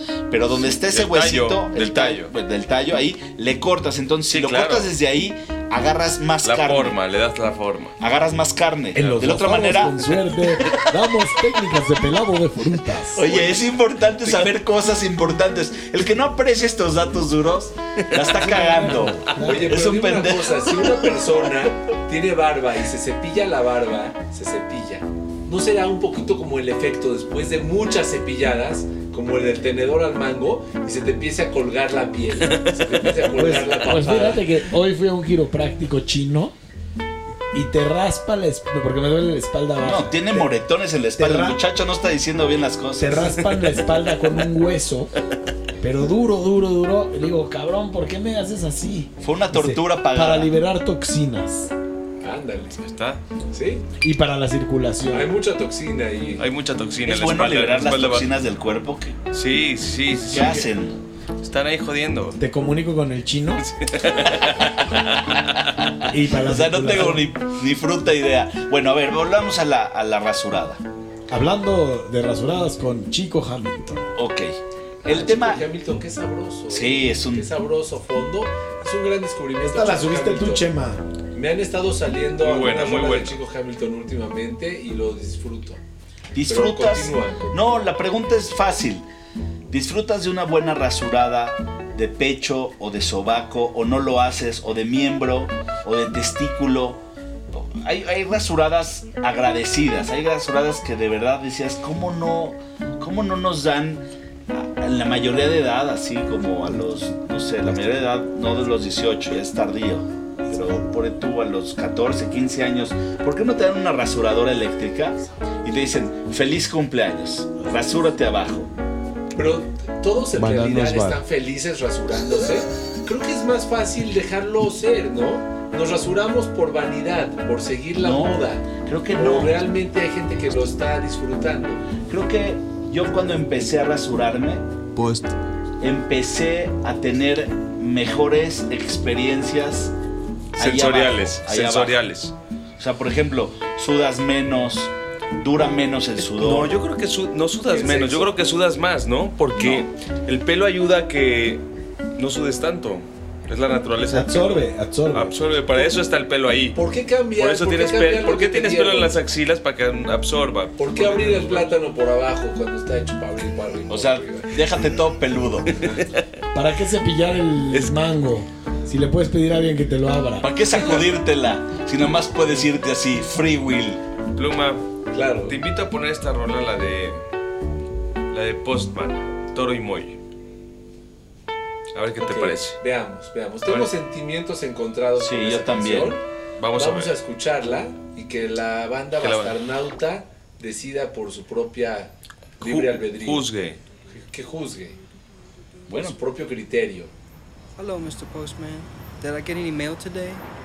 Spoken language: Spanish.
Pero donde está ese Del huesito, tallo, el del ta- tallo. pues, del tallo, ahí le cortas. Entonces, si Sí, lo claro. cortas desde ahí, agarras más La carne. forma, le das la forma. Agarras más carne. En los de la otra basados, manera, Con suerte, damos técnicas de pelado de frutas. Oye, es importante saber cosas importantes. El que no aprecia estos datos duros, la está cagando. Oye, es pero un dime una pendejo. cosa, si una persona tiene barba y se cepilla la barba, se cepilla, ¿no será un poquito como el efecto después de muchas cepilladas, como el del tenedor al mango, y se te empiece a colgar la piel, se te empiece a Pues, colgar la pues papada? fíjate que hoy fui a un quiropráctico chino y te raspa la espalda, porque me duele la espalda No, baja. tiene moretones en la espalda. ra- El muchacho no está diciendo bien las Se cosas. raspan la espalda con un hueso, pero duro, duro, duro. Y le digo, cabrón, ¿por qué me haces así? Fue una Dice, tortura pagada. Para liberar toxinas Ándale, Está. ¿sí? y para la Hay circulación. mucha toxina ahí. Hay mucha toxina Es en la bueno espalda. liberar la las espalda va- toxinas del cuerpo. ¿Qué, Sí, sí, qué sí. hacen? Están ahí jodiendo. Te comunico con el chino. y para la O sea, no tengo circulación. ni, ni fruta idea. Bueno, a ver, volvamos a la, a la rasurada. Hablando de rasuradas con Chico Hamilton. Ok. El tema. Porque Hamilton, qué sabroso. ¿eh? Sí, es un- Qué sabroso fondo. Es un gran descubrimiento. Esta la Chico subiste tú, Hamilton. Chema. Me han estado saliendo Muy algunas buena, muy rolas buena. de Chico Hamilton últimamente y lo disfruto. Disfrutas. Pero continúa. No, la pregunta es fácil. ¿Disfrutas de una buena rasurada de pecho o de sobaco o no lo haces o de miembro o de testículo? Hay, hay rasuradas agradecidas, hay rasuradas que de verdad decías, ¿cómo no, cómo no nos dan a- a la mayoría de edad, así como a los, no sé, la mayoría de edad, no de los 18, ya es tardío, pero por tú a los 14, 15 años, ¿por qué no te dan una rasuradora eléctrica y te dicen, feliz cumpleaños, rasúrate abajo? Pero todos en Bananas realidad Bar. están felices rasurándose. Creo que es más fácil dejarlo ser, ¿no? Nos rasuramos por vanidad, por seguir la No, moda. Creo que Pero no, realmente hay gente que lo está disfrutando. creo que yo cuando empecé a rasurarme, empecé a tener mejores experiencias ahí Sensoriales, abajo, ahí abajo. sensoriales. O sea, por ejemplo, sudas menos, dura menos el No, sudor. yo creo que su- no sudas El menos, sexo. yo creo que sudas más, ¿no? Porque el pelo ayuda a que no sudes tanto. Es la naturaleza. del pelo. Absorbe, absorbe. Ah. Absorbe, para eso está el pelo ahí. ¿Por qué cambiar? Por eso tienes cambiar pelo. lo ¿Por qué que te tienes pelo en dieron? las axilas para que absorba? ¿Por qué abrir el plátano por abajo cuando está hecho para abrir para arriba? O sea, Arriba. déjate todo peludo. ¿Para qué cepillar el Es- mango? Si le puedes pedir a alguien que te lo abra. ¿Para qué sacudírtela? Si nada más puedes irte así, free will. Pluma, claro. te invito a poner esta rola, la de. La de Postman, Toro y Moy. A ver qué te Ok, parece. Veamos, veamos. Tengo Bueno. sentimientos encontrados. Sí, con yo esa también. canción. Vamos, Vamos a a ver. escucharla y que la banda Que la banda- bastarnauta decida por su propia Ju- libre albedrío. Juzgue. Que juzgue. Bueno. Bueno, su propio criterio. Hello, Mr. Postman. Did I get any mail today?